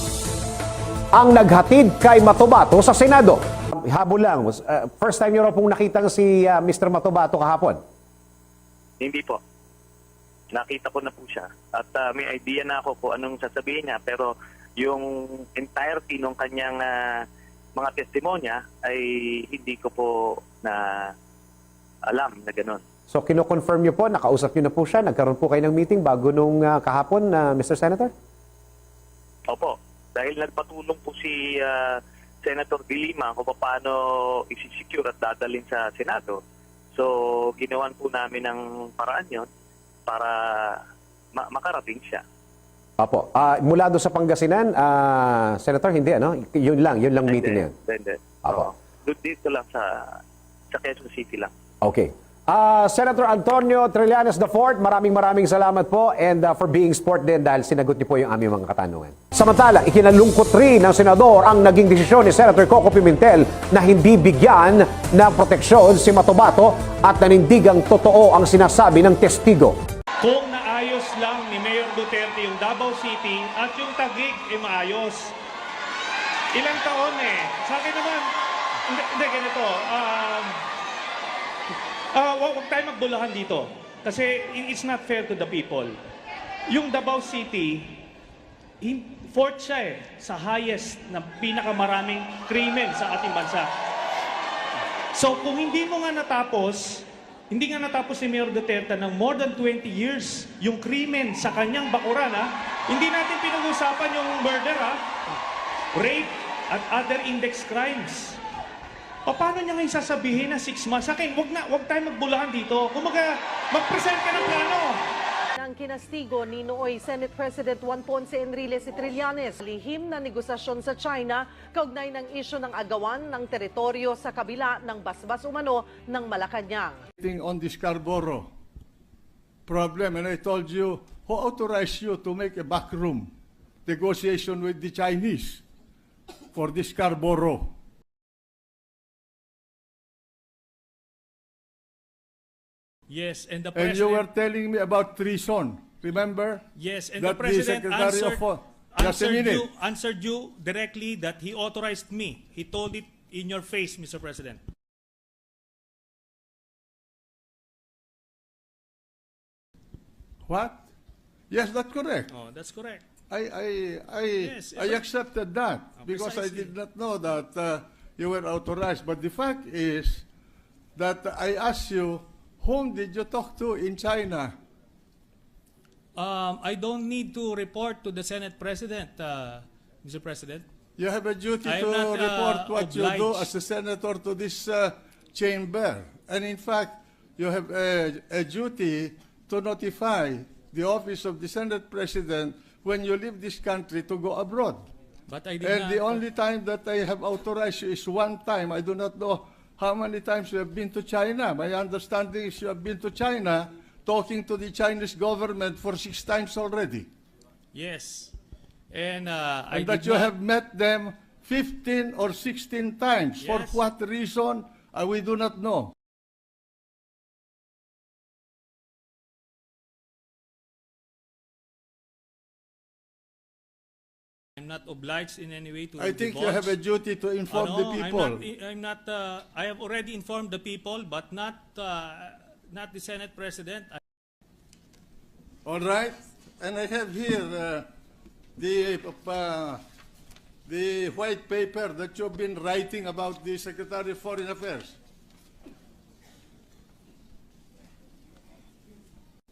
ang naghatid kay Matubato sa Senado. Habol lang, uh, first time niyo raw pong nakita si uh, Mr. Matubato kahapon. Hindi po. Nakita ko na po siya. At ah, may idea na ako kung anong sasabihin niya. Pero yung entirety ng kanyang ah, mga testimonya ay hindi ko po na alam na gano'n. So kino-confirm niyo po, nakausap niyo na po siya, nagkaroon po kayo ng meeting bago nung uh, kahapon, na Mr. Senator? Opo. Dahil nagpatulong po si ah, Senator De Lima kung paano isi-secure at dadalhin sa Senado. So, ginawan po namin ng paraan yon para ma- makarating siya. Apo. Ah, mula doon sa Pangasinan, ah, Senator, hindi ano? Yun lang, yun lang meeting na yun. Hindi. Apo. Doon dito lang sa sa Quezon City lang. Okay. Ah, Senator Antonio Trillanes IV, maraming maraming salamat po and ah, for being sport din dahil sinagot niyo po yung aming mga katanungan. Samantala, ikinalungkot rin ng senador ang naging desisyon ni Senator Coco Pimentel na hindi bigyan ng proteksyon si Matobato at nanindigang totoo ang sinasabi ng testigo. Kung naayos lang ni Mayor Duterte yung Davao City at yung Taguig ay maayos. Ilang taon eh. Sa akin naman, hindi, hindi ganito. Um, ah, wag, wag tayo magbulahan dito. Kasi it's not fair to the people. Yung Davao City, fourth siya eh, sa highest na pinakamaraming krimen sa ating bansa. So kung hindi mo nga natapos, hindi nga natapos si Mayor Duterte ng more than 20 years yung krimen sa kanyang bakuran ha, hindi natin pinag-usapan yung murder ha, rape at other index crimes. O paano niya ngayon sasabihin na 6 months? Sa akin, wag, na, wag tayo magbulahan dito. Kumaga, mag-present ka ng plano. Kinastigo ni nooy Senate President Juan Ponce Enriles y Trillanes. Lihim na negosasyon sa China kaugnay ng isyo ng agawan ng teritoryo sa kabila ng basbas umano ng Malacanang. on the Scarborough problem, and I told you who authorized you to make a backroom negotiation with the Chinese for the Scarborough. Yes, and the And you were telling me about treason. Remember? Yes, and that the president Secretary answered, of answered you answered you directly that he authorized me. He told it in your face, Mr. President. What? Yes, that's correct. Oh, that's correct. I I I, Yes, I accepted that Oh, because I did not know that uh, you were authorized. But the fact is that I asked you, whom did you talk to in China? Um, I don't need to report to the Senate President, uh, Mr. President. You have a duty I to am not, uh, report what you do obliged. as a senator to this uh, chamber. And in fact, you have a, a duty to notify the office of the Senate President when you leave this country to go abroad. But I did And not. the only time that I have authorized you is one time. I do not know how many times you have been to China. My understanding is you have been to China talking to the Chinese government for six times already. yes, and uh, I And that you have met them 15 or 16 times. For Yes. what reason, uh, we do not know. I'm not obliged in any way to. I think you divulge. have a duty to inform the no, people. I'm not. I'm not uh, I have already informed the people, but not uh, not the Senate President. I- All right? And I have here uh, the, uh, the white paper that you've been writing about the Secretary of Foreign Affairs.